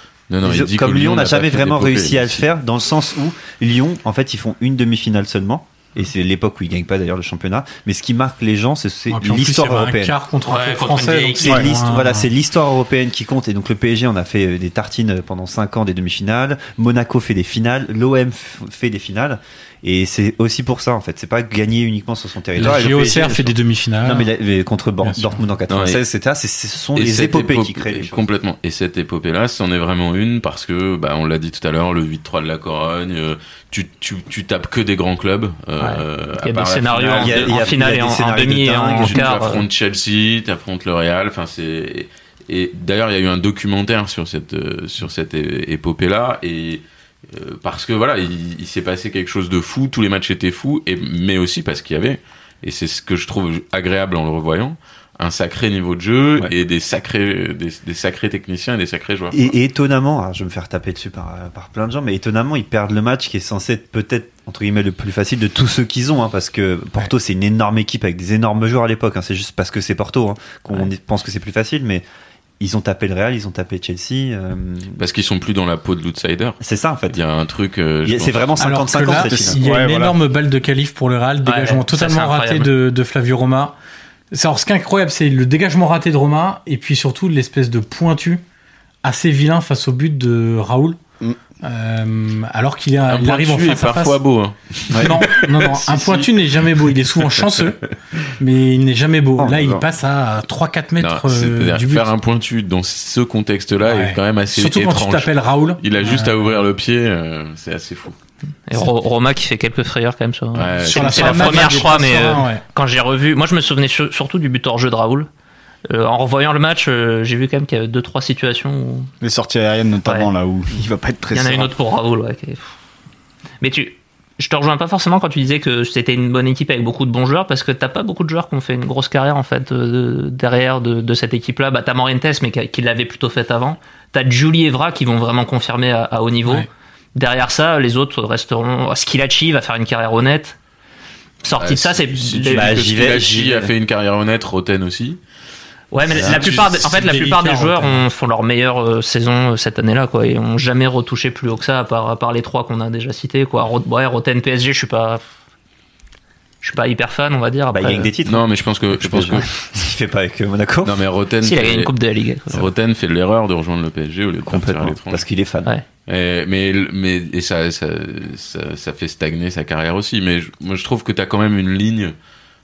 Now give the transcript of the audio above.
Non, non, Ils- il dit comme que Lyon n'a pas jamais fait vraiment d'épopée. réussi à le Si. faire, dans le sens où Lyon, en fait, ils font une demi-finale seulement. Et c'est l'époque où ils gagnent pas d'ailleurs le championnat. Mais ce qui marque les gens, c'est c'est Ah, puis en plus, l'histoire il y avait Un européenne. quart contre Ouais, un club contre une français. vieille hein. donc C'est ouais. l'histoire, voilà, c'est l'histoire européenne qui compte. Et donc le PSG, on a fait euh, des tartines pendant 5 ans des demi-finales. Monaco fait des finales. L'OM fait des finales. Et c'est aussi pour ça, en fait. C'est pas gagner uniquement sur son territoire. La Et le PSG, JOCR fait des Non, demi-finales. mais, la- mais contre Bor- Bien sûr. Dortmund en 96, etc. c'est- Ce sont Et les cette épopées qui épope- créent les choses. Complètement. Et cette épopée-là, c'en est vraiment une parce que, bah, on l'a dit tout à l'heure, le 8-3 de la Corogne, euh, tu, tu, tu tapes que des grands clubs. euh, Il y a à des part la scénarios finale. en, Il y a- de- il y a- en il finale y a et des en, en scénarios de demi et en dingue, tu quart. euh, affrontes Chelsea, tu affrontes le Real. Enfin, c'est et d'ailleurs il y a eu un documentaire sur cette euh, sur cette épopée là et euh, parce que voilà, il, il s'est passé quelque chose de fou, tous les matchs étaient fous, et, mais aussi parce qu'il y avait, et c'est ce que je trouve agréable en le revoyant, un sacré niveau de jeu Ouais. et des sacrés, des, des sacrés techniciens et des sacrés joueurs. Et, et étonnamment, alors je vais me faire taper dessus par, euh, par plein de gens, mais étonnamment, ils perdent le match qui est censé être peut-être, entre guillemets, le plus facile de tous ceux qu'ils ont, hein, parce que Porto, c'est une énorme équipe avec des énormes joueurs à l'époque, hein, c'est juste parce que c'est Porto hein, qu'on pense que c'est plus facile, mais ils ont tapé le Real, ils ont tapé Chelsea, euh, Parce qu'ils sont plus dans la peau de l'outsider. c'est ça en fait. Il y a un truc. euh, je Il y a- pense- C'est vraiment Alors que là, 50-50 cette finale. il y a Ouais, une voilà. énorme balle de calife pour le Real, dégagement ça, c'est totalement raté incroyable. de, de Flavio Roma. C'est- Alors, ce qui est incroyable, c'est le dégagement raté de Roma et puis surtout l'espèce de pointu assez vilain face au but de Raoul. Mm. Euh, alors qu'il a- un il point arrive en dessus est face à parfois face. beau. hein. Non, non, non, Si, un si. pointu n'est jamais beau. Il est souvent chanceux, mais il n'est jamais beau. Oh, Là, il non. passe à 3-4 Non, mètres euh, c'est-à-dire du but. faire un pointu dans ce contexte-là Ouais. est quand même assez Surtout quand étrange. tu t'appelles Raoul. Il a juste à ouvrir le pied, euh, c'est assez fou. Et Ro- Roma qui fait quelques frayeurs quand même sur, Ouais, sur sur la, la fin de match, première, je il crois, passe mais sur un, euh, ouais. quand j'ai revu, moi je me souvenais sur- surtout du but hors jeu de Raoul. Euh, en revoyant le match, euh, j'ai vu quand même qu'il y a deux trois situations où Les sorties aériennes notamment là où il va pas être très il y en a serein. une autre pour Raoul. ouais, qui est- Mais tu, je te rejoins pas forcément quand tu disais que c'était une bonne équipe avec beaucoup de bons joueurs parce que t'as pas beaucoup de joueurs qui ont fait une grosse carrière en fait euh, de- derrière de, de cette équipe-là. Bah t'as Morientes mais qui, qui l'avait plutôt fait avant. T'as Julie Evra qui vont vraiment confirmer à, à haut niveau. Ouais. Derrière ça, les autres resteront. Skilacci va faire une carrière honnête. Sorti de ça, c'est Si tu les- dis Bah, que j'y vais, Schillaci j'y vais. a fait une carrière honnête, Roten aussi. Ouais, mais C'est la un plupart, des- en petit fait, la délicat, plupart des en joueurs fait. ont, font leur meilleure euh, saison euh, cette année-là, quoi, et ont jamais retouché plus haut que ça, à part, à part les trois qu'on a déjà cités, quoi. Rot- ouais, Roten PSG, je suis pas, je suis pas hyper fan, on va dire. Bah, Après, euh, il gagne des titres, Non, mais je pense que je pense que ce qu'il fait pas avec euh, Monaco. non mais Roten euh, si, il a gagné fait- une coupe de la Ligue. quoi. Roten fait l'erreur de rejoindre le PSG au lieu de partir à Complètement, l'étranger. parce qu'il est fan. Ouais. Et- mais mais et ça ça, ça ça fait stagner sa carrière aussi. Mais je, moi je trouve que t'as quand même une ligne.